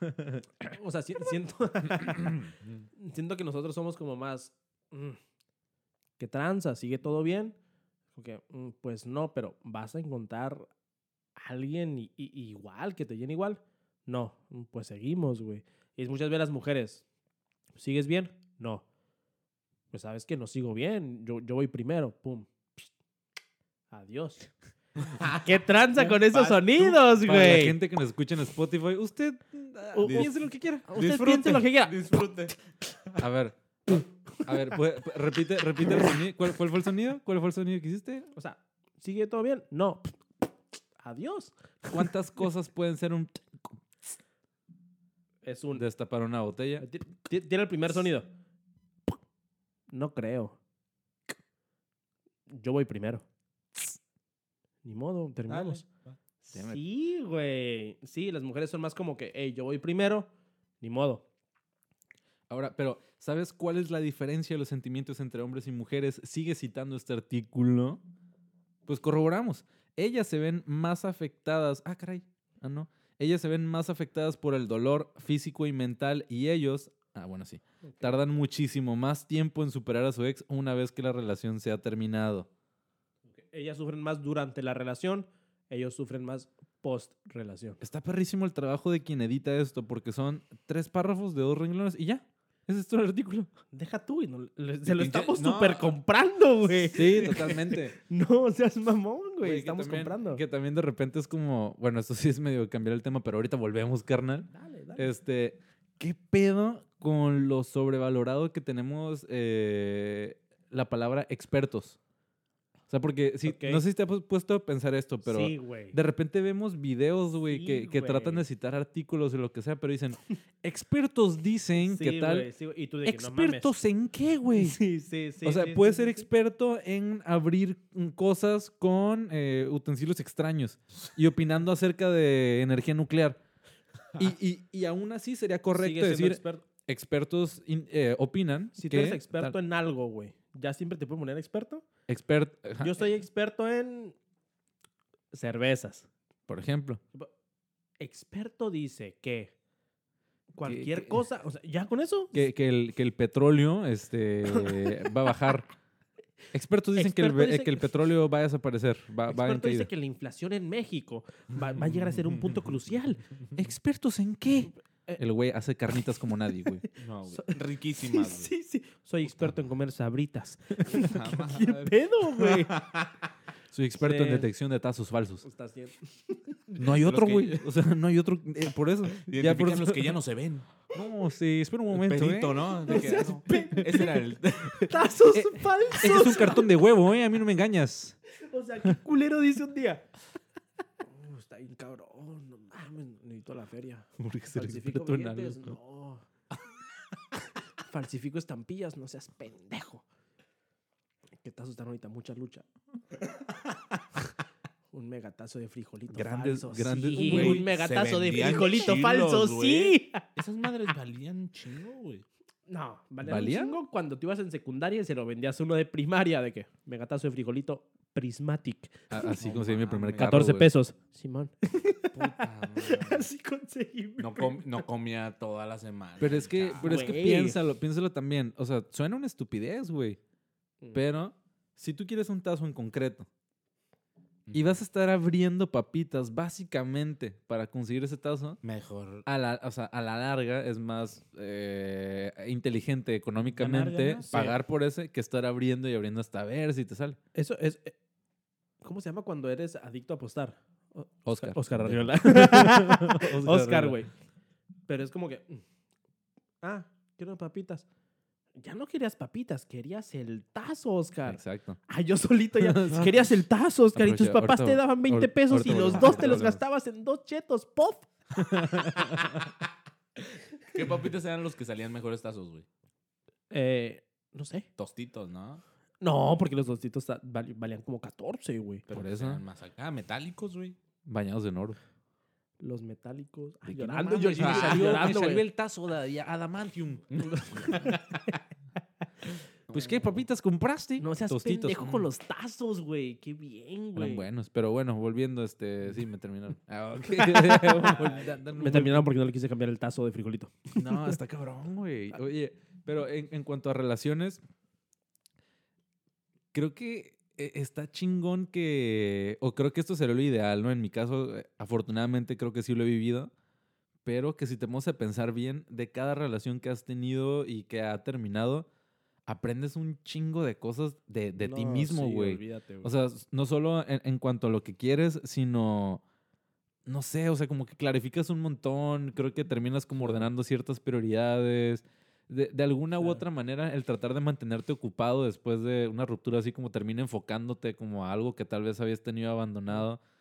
o sea, si- siento, siento que nosotros somos como más... mm, ¿Qué tranza? ¿Sigue todo bien? Porque, mm, pues no, pero ¿vas a encontrar a alguien i- i- igual, que te llene igual? No, mm, pues seguimos, güey. Y es muchas veces las mujeres, ¿sigues bien? No. Pues sabes que no sigo bien, yo, yo voy primero, pum. Adiós. ¿Qué tranza con esos Pa- tú- sonidos, Para la güey? gente que nos escucha en Spotify, usted... ah, U- dis- Piense lo que quiera. Usted Disfrute, piense lo que quiera. Disfrute. A ver. A ver, puede- pu- repite, repite el sonido. ¿Cuál, cuál fue el sonido? ¿Cuál fue el sonido que hiciste? O sea, ¿sigue todo bien? No. Adiós. ¿Cuántas cosas pueden ser un Es un... destapar una botella? Ti- ti- Tiene el primer sonido. No creo. Yo voy primero. Ni modo, terminamos. Damn it. Sí, güey. Sí, las mujeres son más como que, hey, yo voy primero. Ni modo. Ahora, pero ¿sabes cuál es la diferencia de los sentimientos entre hombres y mujeres? Sigue citando este artículo. Pues corroboramos. Ellas se ven más afectadas. Ah, caray. Ah, no. Ellas se ven más afectadas por el dolor físico y mental y ellos. Ah, bueno, sí. Tardan muchísimo más tiempo en superar a su ex una vez que la relación se ha terminado. Ellas sufren más durante la relación, ellos sufren más post-relación. Está perrísimo el trabajo de quien edita esto porque son tres párrafos de dos renglones y ya. Ese es todo el artículo. Deja tú, y no- le- se lo pinche- estamos no. super comprando, güey. Sí, totalmente. No seas mamón, güey. que estamos también- comprando. Que también de repente es como, bueno, esto sí es medio cambiar el tema, pero ahorita volvemos, carnal. Dale, dale. Este, ¿qué pedo con lo sobrevalorado que tenemos eh, la palabra expertos? O sea, porque sí, Ok. no sé si te has puesto a pensar esto, pero sí, güey. de repente vemos videos, güey, que, Sí, que tratan de güey. citar artículos o lo que sea, pero dicen, expertos dicen, Sí, ¿qué tal? güey, sí, güey. y tú de que no mames. ¿Expertos en qué, güey? Sí, sí, sí. o sea, sí, puedes sí, ser sí, sí. experto en abrir mm, cosas con eh, utensilios extraños y opinando acerca de energía nuclear. Y, y- y aún así sería correcto Sigue siendo decir, experto. expertos in- eh, opinan. Si tú que eres experto tal- en algo, güey, ¿ya siempre te puedes poner experto? expert- ajá, Yo soy experto en cervezas. por ejemplo. Experto dice que cualquier que- cosa, o sea, ya con eso. Que, que el, que el petróleo este, va a bajar. Expertos dicen, que, el, Experto ve- dice que el que- petróleo va a desaparecer, va, va en experto dice caída. que la inflación en México va, va a llegar a ser un punto crucial. ¿Expertos en qué? El güey hace carnitas como nadie, güey. No, güey. So- Sí, Riquísimas, sí, güey. sí. Soy experto en comer sabritas. Jamás. ¿Qué pedo, güey? Soy experto en Sí. detección de tazos falsos. Estás bien. No hay Los otro, que- güey. O sea, no hay otro. eh, por eso. Ya por Identifican los que ya no se ven. No, sí, espera un momento. Pedito, eh. ¿no? De que, ah, no. Ese era el... Tazos Eh, falsos. Ese es un cartón de huevo, ¿eh? A mí no me engañas. O sea, qué culero dice un día. "Oh, está bien cabrón, no mames, necesito la feria. Porque ser Falsifico experto en billetes, algo. no. Falsifico estampillas, no seas pendejo. ¿Qué tazos están ahorita? Mucha lucha. Un megatazo de frijolito Grandes- falso. grandes- sí, Güey, un se megatazo de vendían frijolito chilos, falso, sí. Esas madres valían chingo, güey. No, valía ¿Valían? un chingo cuando te ibas en secundaria y se lo vendías a uno de primaria de que megatazo de frijolito prismatic. A- Así Ah, No conseguí mi primer mames. carro. 14 güey. pesos. Simón. Puta madre. Así conseguí. No, com- no comía toda la semana. Pero es que, Ya. pero es que Güey. piénsalo, piénsalo también. O sea, suena una estupidez, güey. Mm. Pero si tú quieres un tazo en concreto y vas a estar abriendo papitas básicamente para conseguir ese tazo, Mejor... a la, o sea, a la larga es más eh, inteligente económicamente ganar. Sí. pagar por ese que estar abriendo y abriendo hasta ver si te sale. Eso es. eh, ¿Cómo se llama cuando eres adicto a apostar? Oscar. Oscar Arriola. Oscar, güey. Pero es como que. mm, Ah, quiero papitas. Ya no querías papitas, querías el tazo, Oscar. Exacto. Ah, yo solito ya. querías el tazo, Oscar, y tus Aprovecha, papás ahorita- te daban 20 ahorita- pesos ahorita y los volvemos, dos ahorita te los volvemos. gastabas en dos chetos, pop. ¿Qué papitas eran los que salían mejores tazos, güey? Eh, no sé. Tostitos, ¿no? No, porque los dostitos ta- val- valían como 14, güey. Pero Por pues eso. Eran más acá, metálicos, güey. Bañados en oro. Los metálicos. Ay, De que no llorando, yo, mames, yo- me yo- salió- llorando, me salió güey. el tazo de Adamantium. pues, ¿qué papitas compraste? No seas Tostitos, pendejo mm. con los tazos, güey. Qué bien, Eran güey. buenos, pero bueno, volviendo, este, sí, me terminaron. Me terminaron porque no le quise cambiar el tazo de frijolito. No, está cabrón, güey. Ah. Oye, pero en, en cuanto a relaciones, creo que eh, está chingón que, o creo que esto sería lo ideal, ¿no? En mi caso, eh, afortunadamente creo que sí lo he vivido, pero que si te pones a pensar bien de cada relación que has tenido y que ha terminado, aprendes un chingo de cosas de, de ti No, mismo, sí, güey. olvídate, güey. O sea, s- no solo en, en cuanto a lo que quieres, sino, no sé, o sea, como que clarificas un montón, creo que terminas como ordenando ciertas prioridades. De, de alguna u Claro. otra manera, el tratar de mantenerte ocupado después de una ruptura así como termina enfocándote como a algo que tal vez habías tenido abandonado.